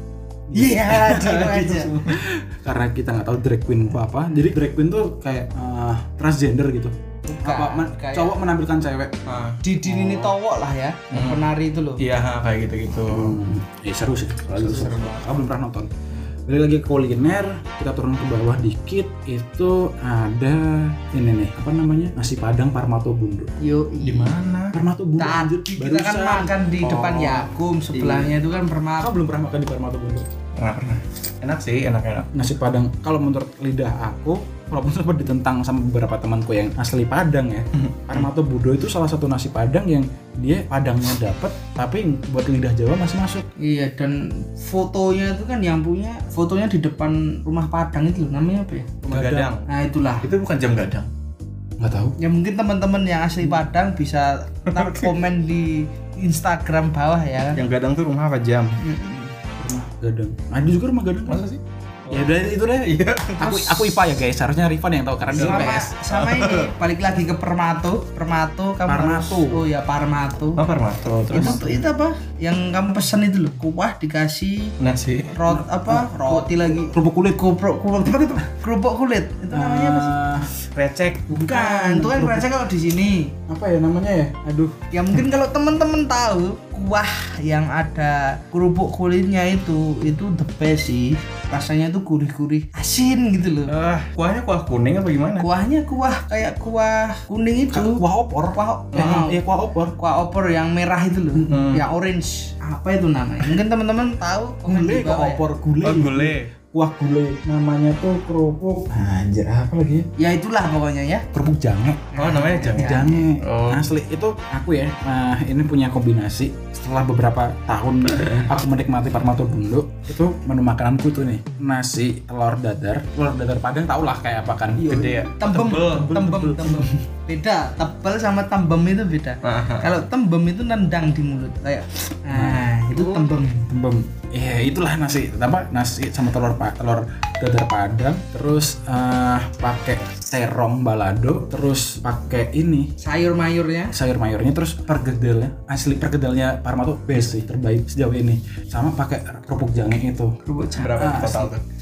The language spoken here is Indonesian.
iya gitu aja karena kita nggak tahu drag queen apa apa jadi drag queen tuh kayak uh, transgender gitu Bukan, apa men- kayak- cowok menampilkan cewek Ah, Didin ini towok lah ya yang penari itu loh iya ha, kayak gitu-gitu. Hmm, ya seru sih. Seru, seru, Aku belum pernah nonton. Balik lagi ke kuliner, kita turun ke bawah dikit itu ada ini nih apa namanya nasi padang Parmato Bundo. yo Di mana? Parmato Bundo. tadi anjir, kita kan barusan. makan di Oh. Iya. depan ya. Yakum sebelahnya itu kan permata Kau belum pernah makan di Parmato Bundo. Pernah pernah. Enak sih, enak-enak. Nasi padang kalau menurut lidah aku, walaupun sempat ditentang sama beberapa temanku yang asli Padang ya, Hmm. Parmato Bundo itu salah satu nasi padang yang dia padangnya dapat, tapi buat lidah Jawa masih masuk. iya dan fotonya itu kan yang punya fotonya di depan rumah Padang itu loh namanya apa ya Rumah Gadang. gadang. nah itulah Itu bukan jam gadang. Nggak tahu. ya mungkin teman-teman yang asli Hmm. Padang bisa ntar komen di Instagram bawah ya Yang gadang tuh rumah apa jam? Mm-mm. Rumah Gadang. Ada juga rumah Gadang. Hmm, Masa sih? Ya udah itu deh. Iya. aku aku IPA ya guys harusnya Rifan yang tahu karena dia sama IPS sama ini balik lagi ke Permato Permato kamu Parmato. harus- oh ya Parmato Apa Marto? Terus itu itu apa yang kamu pesan itu loh kuah dikasih nasi. rot apa roti lagi kerupuk kulit kerupuk kerupuk kerupuk kulit itu Iya, namanya Ah, apa sih Eh, Recek. bukan itu kan kerasa kalau di sini apa ya namanya ya aduh ya mungkin kalau temen-temen tahu kuah yang ada kerupuk kulitnya itu itu the best sih rasanya tuh gurih-gurih asin gitu loh Ah, kuahnya kuah kuning apa gimana? kuahnya kuah kayak kuah kuning itu kuah opor kuah Eh, ah, iya kuah opor kuah opor yang merah itu loh Hmm. yang orange apa itu namanya mungkin teman-teman tahu komen gulai di kuah bawah ya. opor gulai Oh, gulai. kuah gulai namanya tuh kerupuk anjir apa lagi ya? ya itulah pokoknya ya kerupuk jange Oh, namanya jam. jange Oh. asli itu aku ya nah, ini punya kombinasi setelah beberapa tahun aku menikmati Parmato Bundo itu menu makananku tuh nih nasi telur dadar telur dadar padang tau lah kayak apa kan Gede ya. tembem Tebel. tembem tembem beda tebel sama tembem itu beda Ah, kalau tembem itu nendang di mulut kayak nah itu tembem Bem. Ya itulah nasi, apa nasi sama telur pa- telur dadar padang, terus eh, pakai terong balado, terus pakai ini sayur mayurnya sayur mayurnya terus pergedelnya asli pergedelnya Parma tuh best sih terbaik sejauh ini sama pakai kerupuk jange itu kerupuk jahe Berapa total tuh?